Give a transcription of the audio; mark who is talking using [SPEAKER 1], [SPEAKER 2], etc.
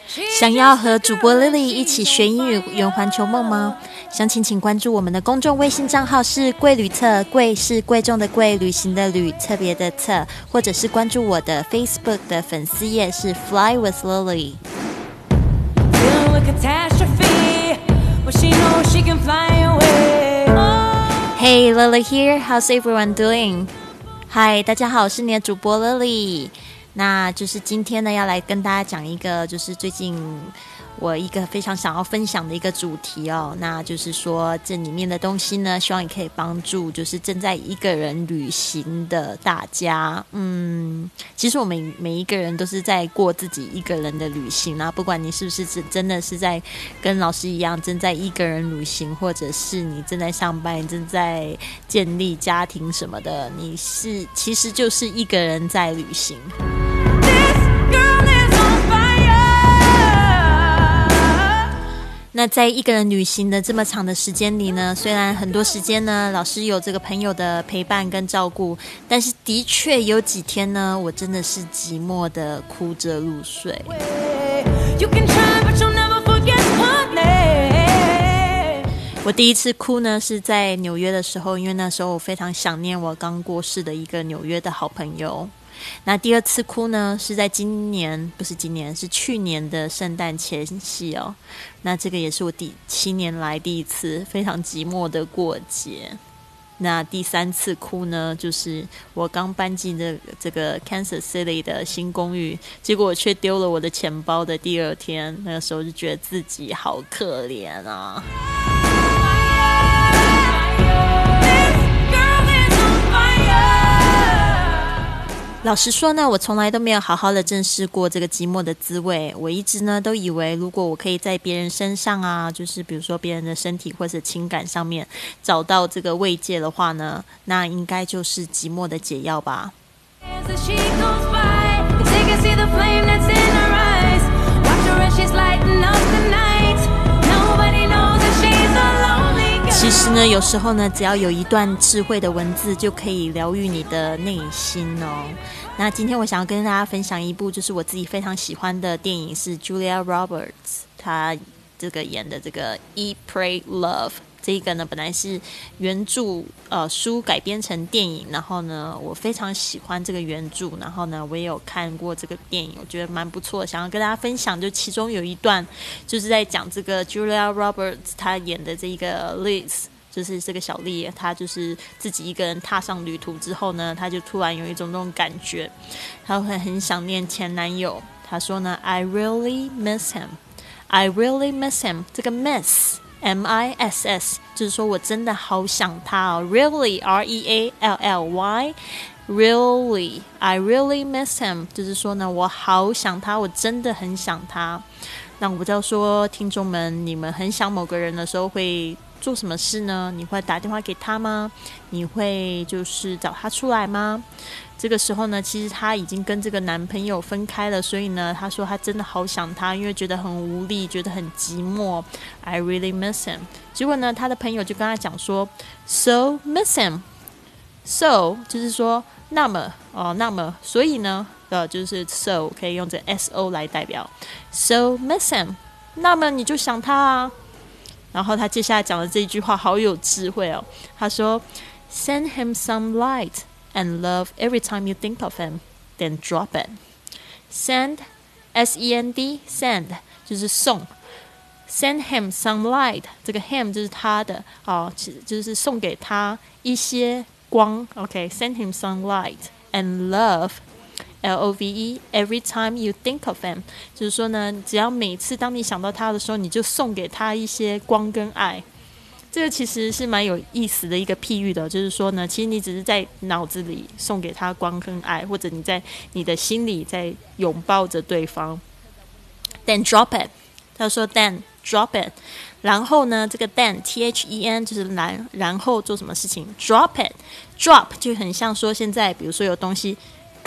[SPEAKER 1] 想要和主播 lily 一起学英语圆环球梦吗？详情请关注我们的公众微信账号是贵旅册贵是贵重的贵旅行的旅特别的册或者是关注我的 facebook 的粉丝页是 fly with lily hey lily here. How's everyone doing? Hi 大家好我是你的主播 lily 那就是今天呢，要来跟大家讲一个，就是最近我一个非常想要分享的一个主题哦。那就是说，这里面的东西呢，希望也可以帮助就是正在一个人旅行的大家。嗯，其实我们每一个人都是在过自己一个人的旅行啊，不管你是不是真真的是在跟老师一样正在一个人旅行，或者是你正在上班、正在建立家庭什么的，你是其实就是一个人在旅行。那在一个人旅行的这么长的时间里呢，虽然很多时间呢，老师有这个朋友的陪伴跟照顾，但是的确有几天呢，我真的是寂寞的哭着入睡。
[SPEAKER 2] You can try, but you'll never forget her name.
[SPEAKER 1] 我第一次哭呢，是在纽约的时候，因为那时候我非常想念我刚过世的一个纽约的好朋友。那第二次哭呢，是在今年，不是今年，是去年的圣诞前夕哦。那这个也是我第七年来第一次非常寂寞的过节。那第三次哭呢，就是我刚搬进这这个 Kansas City 的新公寓，结果我却丢了我的钱包的第二天，那个时候就觉得自己好可怜啊。老实说呢，我从来都没有好好的正视过这个寂寞的滋味。我一直呢都以为，如果我可以在别人身上啊，就是比如说别人的身体或者情感上面找到这个慰藉的话呢，那应该就是寂寞的解药吧。
[SPEAKER 2] As
[SPEAKER 1] 其实呢，有时候呢，只要有一段智慧的文字，就可以疗愈你的内心哦。那今天我想要跟大家分享一部，就是我自己非常喜欢的电影，是 Julia Roberts 她这个演的这个《E Pray, Love》。这个呢，本来是原著呃书改编成电影，然后呢，我非常喜欢这个原著，然后呢，我也有看过这个电影，我觉得蛮不错，想要跟大家分享。就其中有一段就是在讲这个 Julia Roberts 她演的这一个 Liz，就是这个小丽，她就是自己一个人踏上旅途之后呢，她就突然有一种那种感觉，她会很想念前男友。她说呢，I really miss him, I really miss him。这个 miss。M I S S，就是说我真的好想他哦，really R E A L L Y，really I really miss him，就是说呢，我好想他，我真的很想他。那我不知道说听众们，你们很想某个人的时候会做什么事呢？你会打电话给他吗？你会就是找他出来吗？这个时候呢，其实她已经跟这个男朋友分开了，所以呢，她说她真的好想他，因为觉得很无力，觉得很寂寞。I really miss him。结果呢，她的朋友就跟她讲说，So miss him。So 就是说，那么哦，那么所以呢，呃，就是 so 可以用这 s o 来代表。So miss him。那么你就想他啊。然后他接下来讲的这一句话好有智慧哦，他说：“Send him some light and love every time you think of him, then drop it. Send, S E N D, send 就是送。” Send him some light，这个 him 就是他的哦，其实就是送给他一些光。OK，send、okay, him some light and love L O V E every time you think of him，就是说呢，只要每次当你想到他的时候，你就送给他一些光跟爱。这个其实是蛮有意思的一个譬喻的，就是说呢，其实你只是在脑子里送给他光跟爱，或者你在你的心里在拥抱着对方。Then drop it，他说 then drop it。然后呢，这个 then t h e n 就是然然后做什么事情，drop it，drop 就很像说现在比如说有东西。